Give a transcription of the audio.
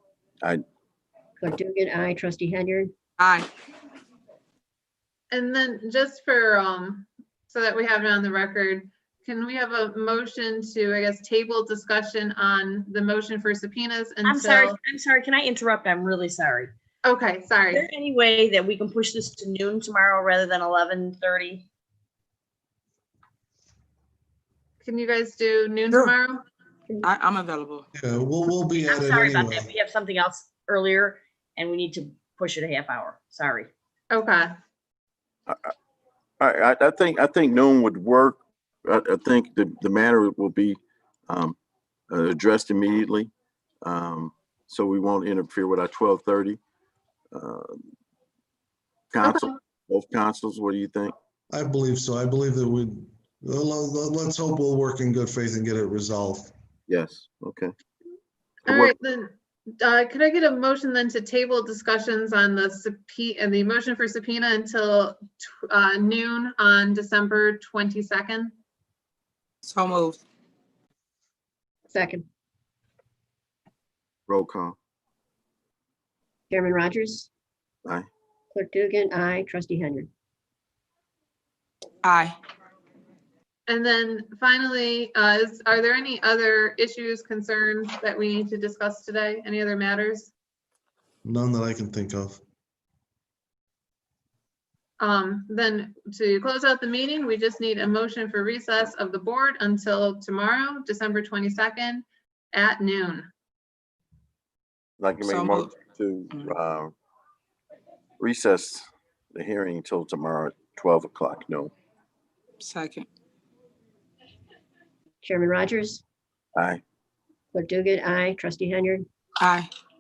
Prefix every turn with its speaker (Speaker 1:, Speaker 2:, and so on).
Speaker 1: Aye.
Speaker 2: Clerk Dugan, aye. Trustee Henyard.
Speaker 3: Aye.
Speaker 4: And then just for, um, so that we have it on the record, can we have a motion to, I guess, table discussion on the motion for subpoenas
Speaker 5: I'm sorry,
Speaker 4: until?
Speaker 5: I'm sorry. Can I interrupt? I'm really sorry.
Speaker 4: Okay,
Speaker 5: Is there
Speaker 4: sorry.
Speaker 5: any way that we can push this to noon tomorrow rather than eleven thirty?
Speaker 4: Can you guys do noon
Speaker 3: Sure.
Speaker 4: tomorrow?
Speaker 3: I, I'm available.
Speaker 6: Yeah, we'll, we'll be
Speaker 5: I'm
Speaker 6: at it
Speaker 5: sorry about that.
Speaker 6: anyway.
Speaker 5: We have something else earlier and we need to push it a half hour. Sorry.
Speaker 4: Okay,
Speaker 1: I, I, I think, I think noon would work. I, I think the, the matter will be, um, uh, addressed immediately. Um, so we won't interfere with our twelve thirty. uh, Council, both councils, what do you think?
Speaker 6: I believe so. I believe that we, let's hope we'll work in good faith and get it resolved.
Speaker 1: Yes, okay.
Speaker 4: all right, then, uh, could I get a motion then to table discussions on the subpoena, and the motion for subpoena until, tw- uh, noon on December twenty-second?
Speaker 3: So moved.
Speaker 2: Second.
Speaker 1: Roll call.
Speaker 2: Chairman Rogers.
Speaker 1: Aye.
Speaker 2: Clerk Dugan, aye. Trustee Henyard.
Speaker 3: Aye.
Speaker 4: And then finally, uh, is, are there any other issues, concerns that we need to discuss today? Any other matters?
Speaker 6: None that I can think of.
Speaker 4: Um, then to close out the meeting, we just need a motion for recess of the board until tomorrow, December twenty-second at noon.
Speaker 1: Like you make a
Speaker 3: So
Speaker 1: motion to, uh, recess the hearing until tomorrow at twelve o'clock, no.
Speaker 3: Second.
Speaker 2: Chairman Rogers.
Speaker 1: Aye.
Speaker 2: Clerk Dugan, aye. Trustee Henyard.
Speaker 3: Aye.